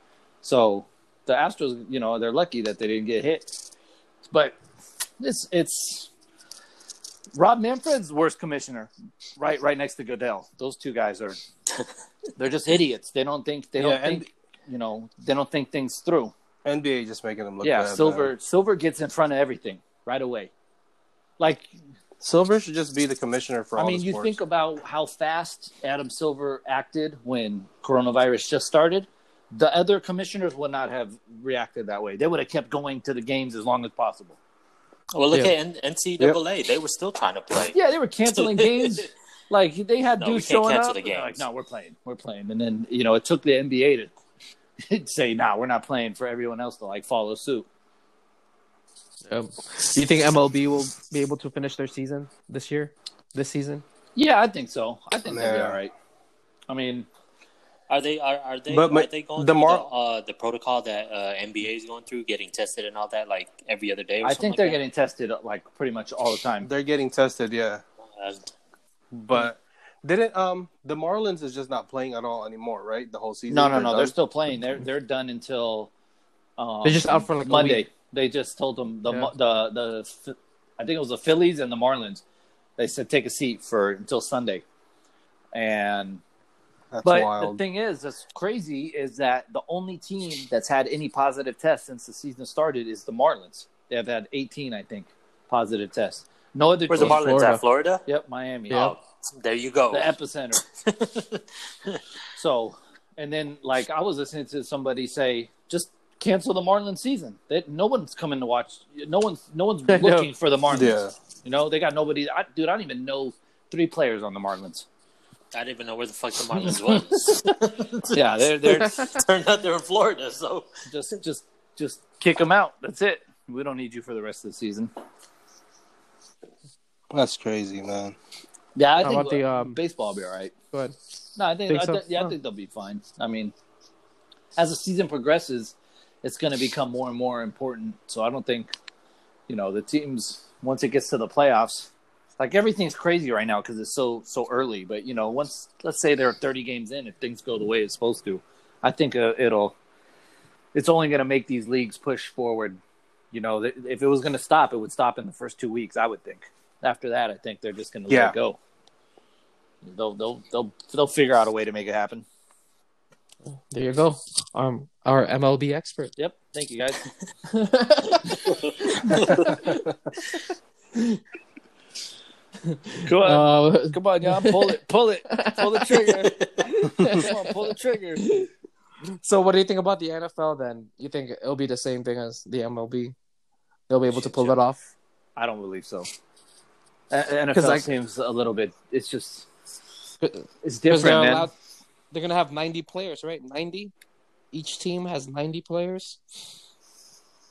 So the Astros, you know, they're lucky that they didn't get hit. But it's it's Rob Manfred's worst commissioner, right? Right next to Goodell. Those two guys are they're just idiots. They don't think they Yeah, don't and- think you know they don't think things through. NBA just making them look yeah, bad, man. Silver Silver gets in front of everything right away. Like Silver should just be the commissioner for all I mean, the you sports. think about how fast Adam Silver acted when coronavirus just started. The other commissioners would not have reacted that way. They would have kept going to the games as long as possible. Well, look Yeah. at N- NCAA. They were still trying to play. Yeah, they were canceling games. Like they had No, we dudes can't showing cancel up. the and they're games. Like, no, we're playing. We're playing. And then you know, it took the NBA to say, "Nah, we're not playing." For everyone else to like follow suit. Um, do you think MLB will be able to finish their season this year? This season? Yeah, I think so. I think they'll be Yeah. all right. I mean, Are they? Are, are they? But my- are they going the through mar- the, uh, the protocol that uh, NBA is going through, getting tested and all that, like every other day? Or I something think like they're that? getting tested like pretty much all the time. They're getting tested, yeah. Uh, But didn't um the Marlins is just not playing at all anymore, right? The whole season. No, no, They're no. done? They're still playing. They're they're done until. Um, They're just out for, like, a Monday. week. They just told them the Yeah. the the Ph- I think it was the Phillies and the Marlins. They said take a seat for until Sunday, and That's but the wild. thing is, that's crazy is that the only team that's had any positive tests since the season started is the Marlins. They have had 18, I think, positive tests. No other where's the team. Marlins at? Florida. Yep, Miami. Yeah. Oh, there you go. The epicenter. So, and then like I was listening to somebody say, just cancel the Marlins season. That no one's coming to watch. No one's no one's I know. looking for the Marlins. Yeah. You know, they got nobody. I, dude, I don't even know three players on the Marlins. I didn't even know where the fuck the Marlins was. Yeah, they're they're Turned out they're in Florida, so just just just kick them out. That's it. We don't need you for the rest of the season. That's crazy, man. Yeah, I How think about the, um, baseball will be all right. Go ahead. No, I think, Think I so? thi- yeah, No. I think they'll be fine. I mean, as the season progresses, it's going to become more and more important. So I don't think, you know, the teams once it gets to the playoffs, like everything's crazy right now because it's so so early. But you know, once let's say there are thirty games in, if things go the way it's supposed to, I think uh, it'll. It's only going to make these leagues push forward. You know, th- if it was going to stop, it would stop in the first two weeks. I would think. After that, I think they're just going to let Yeah. it go. They'll they'll they'll they'll figure out a way to make it happen. There you go. Um, our MLB expert. Yep. Thank you guys. Go Uh, Come on, y'all. Pull it. Pull it. Pull the trigger. Come on, pull the trigger. so, what do you think about the NFL? Then you think it'll be the same thing as the MLB? They'll be able to pull it off. I don't believe so. A- NFL 'Cause, like- seems a little bit. It's just. It's Because different, they're man. allowed- they're gonna have ninety players, right? Ninety. Each team has ninety players.